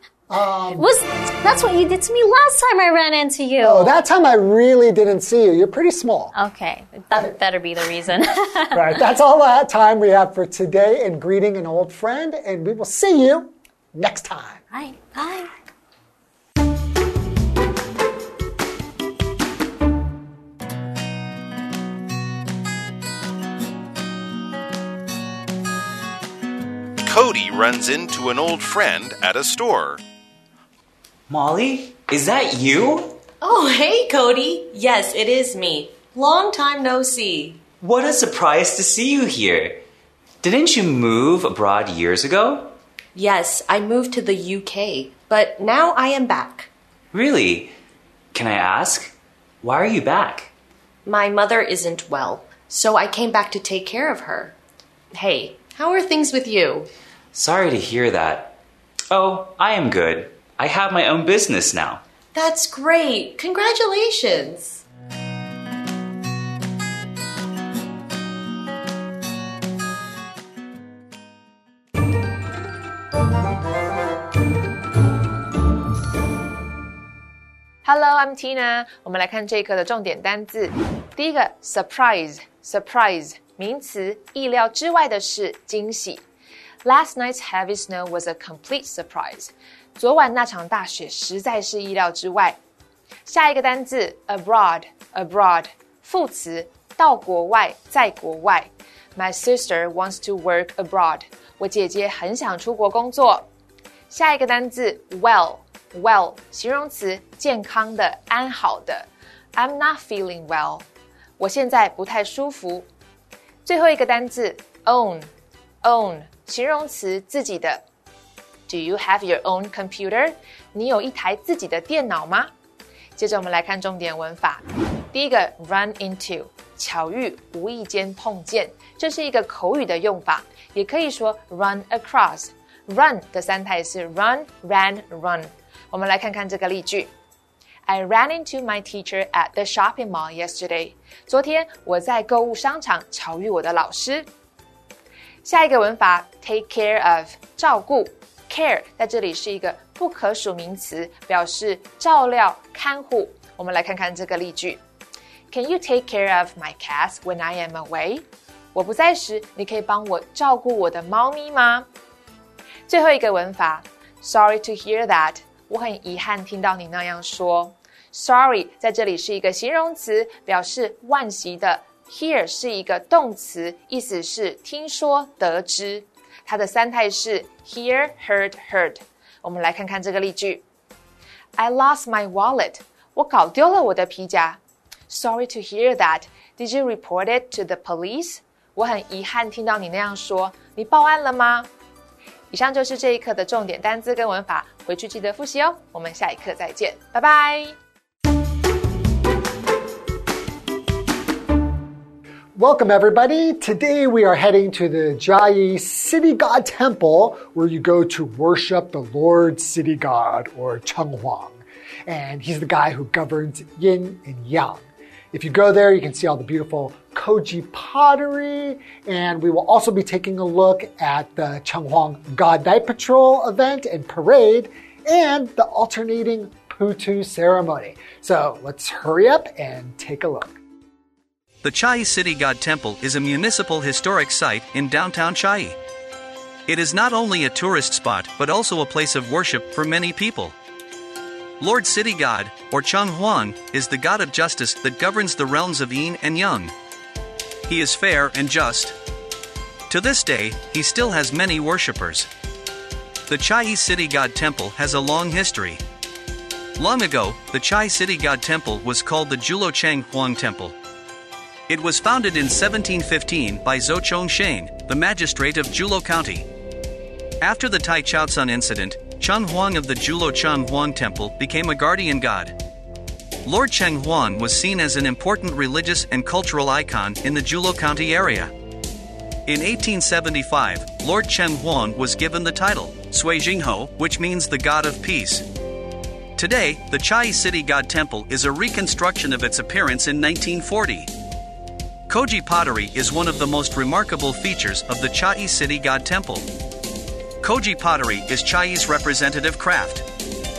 Um, Was that's what you did to me last time I ran into you? Oh, that time I really didn't see you. You're pretty small. okay, that better be the reason. Right, that's all that time we have for today in greeting an old friend, and we will see you next time. right, bye. Cody runs into an old friend at a store. Molly, is that you? Oh, hey, Cody. Yes, it is me. Long time no see. What a surprise to see you here. Didn't you move abroad years ago? Yes, I moved to the UK, but now I am back. Really? Can I ask? Why are you back? My mother isn't well, so I came back to take care of her. Hey, how are things with you? Sorry to hear that. Oh, I am good. I have my own business now. That's great. Congratulations. Hello, I'm Tina。我们来看这一课的重点单字。第一个，surprise，surprise，名词，意料之外的事，惊喜。Last night's heavy snow was a complete surprise. 昨晚那场大雪实在是意料之外。下一个单字，abroad，abroad，副词，到国外，在国外。My sister wants to work abroad。我姐姐很想出国工作。下一个单字，well。well 形容词，健康的、安好的。I'm not feeling well，我现在不太舒服。最后一个单词 own，own 形容词，自己的。Do you have your own computer？你有一台自己的电脑吗？接着我们来看重点文法。第一个 run into，巧遇、无意间碰见，这是一个口语的用法，也可以说 run across。run 的三态是 run、ran、run。我们来看看这个例句：I ran into my teacher at the shopping mall yesterday。昨天我在购物商场巧遇我的老师。下一个文法，take care of，照顾，care 在这里是一个不可数名词，表示照料、看护。我们来看看这个例句：Can you take care of my cats when I am away？我不在时，你可以帮我照顾我的猫咪吗？最后一个文法，Sorry to hear that。我很遗憾听到你那样说。Sorry，在这里是一个形容词，表示惋惜的。Hear 是一个动词，意思是听说、得知。它的三态是 hear、heard、heard。我们来看看这个例句：I lost my wallet。我搞丢了我的皮夹。Sorry to hear that. Did you report it to the police？我很遗憾听到你那样说。你报案了吗？以上就是这一课的重点单词跟文法，回去记得复习哦。我们下一课再见，拜拜。Welcome, everybody. Today we are heading to the Chiayi City God Temple, where you go to worship the Lord City God, or Cheng Huang. And he's the guy who governs yin and yang. If you go there, you can see all the beautiful Koji pottery, and we will also be taking a look at the Chenghuang God Night Patrol event and parade, and the alternating Putu ceremony. So let's hurry up and take a look. The Chiayi City God Temple is a municipal historic site in downtown Chiayi. It is not only a tourist spot but also a place of worship for many people. Lord City God, or Cheng Huang, is the god of justice that governs the realms of yin and yang. He is fair and just. To this day, he still has many worshippers. The Chiayi City God Temple has a long history. Long ago, the Chiayi City God Temple was called the Julocheng Huang Temple. It was founded in 1715 by Zhou Chongsheng, the magistrate of Julo County. After the Tai Chaotsun incident, Cheng Huang of the Julo Cheng Huang Temple became a guardian god. Lord Cheng Huang was seen as an important religious and cultural icon in the Julo County area. In 1875, Lord Cheng Huang was given the title Sui Jingho, which means the God of Peace. Today, the Chiayi City God Temple is a reconstruction of its appearance in 1940. Koji pottery is one of the most remarkable features of the Chiayi City God Temple. Koji pottery is Chiayi's representative craft.